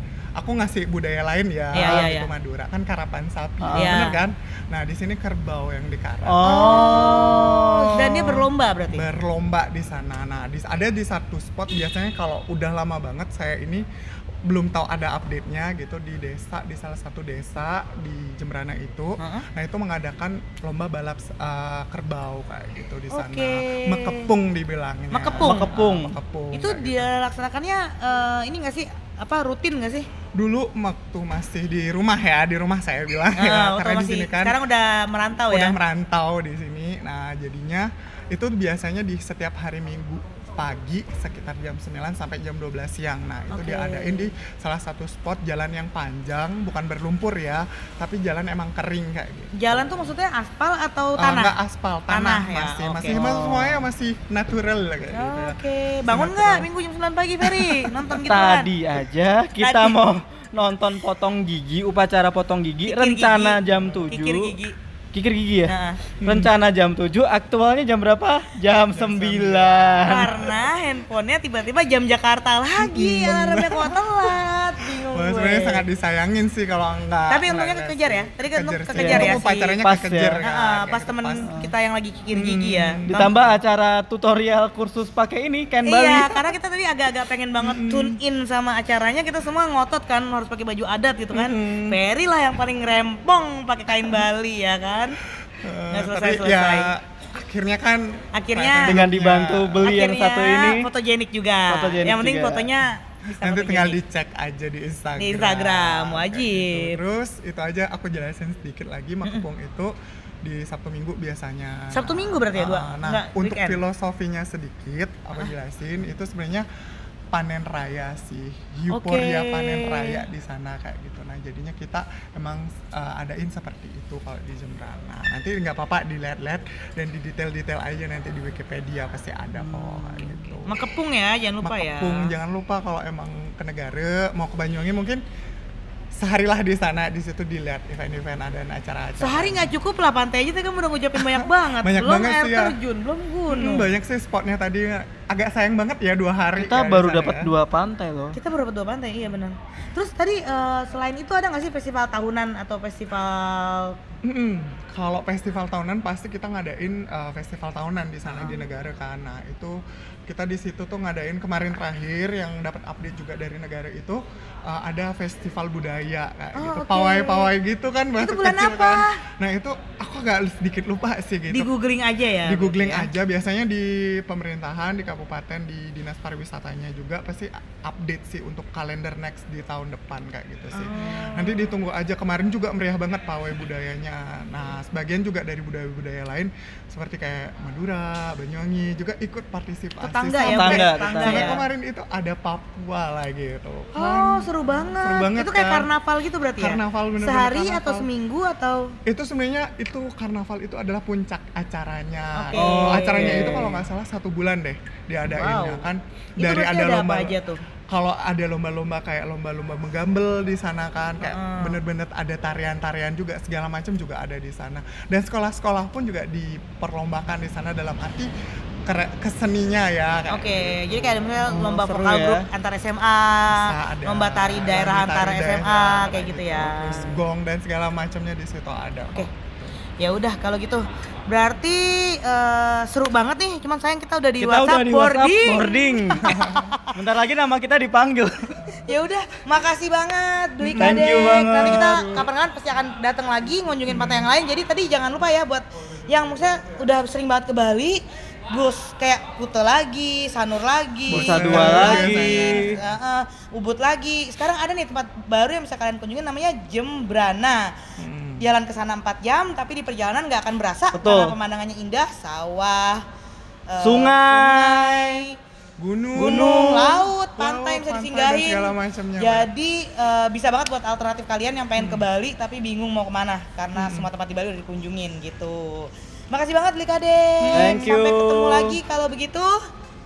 aku ngasih budaya lain ya, Iya, iya, gitu iya. Madura kan karapan sapi, Ah. Iya. bener kan? Nah di sini kerbau yang dikarap. Oh. Dan dia berlomba berarti. berlomba di sana. Nah, di, ada di satu spot biasanya kalau udah lama banget saya ini belum tahu ada update-nya gitu di desa di salah satu desa di Jembrana itu. Heeh. Nah, itu mengadakan lomba balap uh, kerbau kayak gitu di sana. Oke. Mekepung dibilangnya. Mekepung. Mekepung. Ah, mekepung. itu kayak gitu. dia laksanakannya eh, ini nggak sih apa rutin nggak sih? Dulu waktu masih di rumah ya, di rumah saya bilang Ah, ya. waktu Karena di sini kan sekarang udah merantau udah ya. merantau di sini. Nah, jadinya itu biasanya di setiap hari Minggu pagi sekitar jam 9 sampai jam 12 siang. Nah, itu Oke. diadain di salah satu spot jalan yang panjang, bukan berlumpur ya, tapi jalan emang kering kayak gitu. Jalan tuh maksudnya aspal atau Eh, tanah? enggak aspal, tanah, Tanah ya, masih, oke. masih masih semuanya masih natural lah kayak gitu. Oke, bangun nggak minggu jam 9 pagi Ferry nonton gitu kan? Tadi aja kita Tadi. mau nonton potong gigi, upacara potong gigi, Kikir rencana gigi. jam 7. Kikir gigi. Kikir gigi ya? Heeh. Rencana jam 7, aktualnya jam berapa? Jam, 9. Karena handphonenya tiba-tiba jam Jakarta lagi, alarmnya kok telat, Wah, sebenarnya sangat disayangin sih kalau enggak. Tapi untungnya enggak kekejar ya? Tadi kan untung Kekejar kekejar ya Untung pacarannya Pas kekejar ya. kan. Kayak pas gitu, temen pas. kita yang lagi kikir gigi ya. Ditambah acara tutorial kursus pakai ini Ken Bali. Iya, karena kita tadi agak-agak pengen banget tune in sama acaranya, kita semua ngotot kan harus pakai baju adat gitu kan. Ferry lah yang paling rempong pakai kain Bali ya kan. Eh, Nggak tapi selesai-selesai. ya akhirnya kan Akhirnya- Dengan dibantu beli yang Akhirnya satu ini. fotogenik juga. Fotogenik yang penting juga. fotonya bisa nanti tinggal dicek aja di Instagram. Di Instagram, Kayak wajib. gitu. Terus itu aja aku jelasin sedikit lagi makepung itu di Sabtu Minggu biasanya. Sabtu Minggu berarti ya, dua? Ah, Nah, untuk weekend? filosofinya sedikit aku jelasin itu sebenarnya panen raya sih. Euforia Oke. panen raya di sana kayak gitu. Nah, jadinya kita emang uh, adain seperti itu kalau di Jembrana. Nanti nggak apa-apa dilihat-lihat dan di detail-detail aja nanti di Wikipedia pasti ada kok Hmm, kayak gitu. Makepung ya, jangan lupa ya. Makepung, jangan lupa kalau emang ke negara mau ke Banyuwangi mungkin seharilah di sana di situ dilihat event-event ada acara-acara. Sehari nggak cukup lah pantai aja tadi kamu udah ngucapin banyak banget. Banyak belum banget air sih ya. terjun, belum Hmm, gunung. banyak sih spotnya tadi agak sayang banget ya dua hari. Kita ya baru dapat ya. dua pantai loh. Kita baru dapat dua pantai, iya benar. Terus tadi eh, selain itu ada nggak sih festival tahunan atau festival Mm-mm. Kalau festival tahunan pasti kita ngadain uh, festival tahunan di sana Ah. di negara kan. Nah itu kita di situ tuh ngadain kemarin terakhir yang dapat update juga dari negara itu uh, ada festival budaya kayak Oh, gitu, oke. pawai-pawai gitu kan. bahasa bulan kecil apa? Kan. Nah itu aku agak sedikit lupa sih gitu. di googling aja ya? di googling ya? aja biasanya di pemerintahan di kabupaten di dinas pariwisatanya juga pasti update sih untuk kalender next di tahun depan kayak gitu sih Oh. nanti ditunggu aja kemarin juga meriah banget pawai budayanya nah sebagian juga dari budaya-budaya lain seperti kayak Madura Banyuwangi juga ikut partisipasi Tetangga ya, Tetangga, tetangga sampai ya. kemarin itu ada Papua lagi gitu Oh, seru banget. Seru banget, itu kayak kan? karnaval gitu berarti ya? Karnaval, bener-bener Sehari karnaval. atau seminggu atau itu sebenarnya itu karnaval itu adalah puncak acaranya. Oke. Oh, acaranya Oke. itu kalau nggak salah satu bulan deh diadainnya Wow. kan. Itu Dari berarti ada ada apa lomba aja tuh? Kalau ada lomba-lomba kayak lomba-lomba menggambel di sana kan, kayak Heeh. bener-bener ada tarian-tarian juga segala macam juga ada di sana. Dan sekolah-sekolah pun juga diperlombakan di sana dalam arti keseninya ya. Oke, jadi kayak misalnya Oh, lomba vokal ya. grup antar SMA, ada lomba tari daerah antar daerah, SMA kayak gitu ya. Terus gong dan segala macamnya di situ ada. Oke. kok. Ya udah kalau gitu. Berarti eh, seru banget nih. Cuman sayang kita udah di kita WhatsApp udah di boarding. WhatsApp boarding. Bentar lagi nama kita dipanggil. ya udah, makasih banget Dwi Thank Kadek. banget. Nanti kita kapan-kapan pasti akan datang lagi ngunjungin pantai yang lain. Jadi tadi jangan lupa ya buat yang maksudnya udah sering banget ke Bali, Gus kayak Kute lagi, Sanur lagi, Bursa dua lagi. Heeh, Ubud lagi. Sekarang ada nih tempat baru yang bisa kalian kunjungin namanya Jembrana. Hmm. Jalan ke sana 4 jam tapi di perjalanan nggak akan berasa Betul. karena pemandangannya indah, sawah, eh, Sungai. Gunung, gunung, laut, Laut, pantai yang bisa disinggahin. macamnya, Jadi eh, bisa banget buat alternatif kalian yang pengen ke Bali tapi bingung mau ke mana karena semua tempat di Bali udah dikunjungin gitu. Makasih banget Lika. Thank you. Sampai ketemu lagi kalau begitu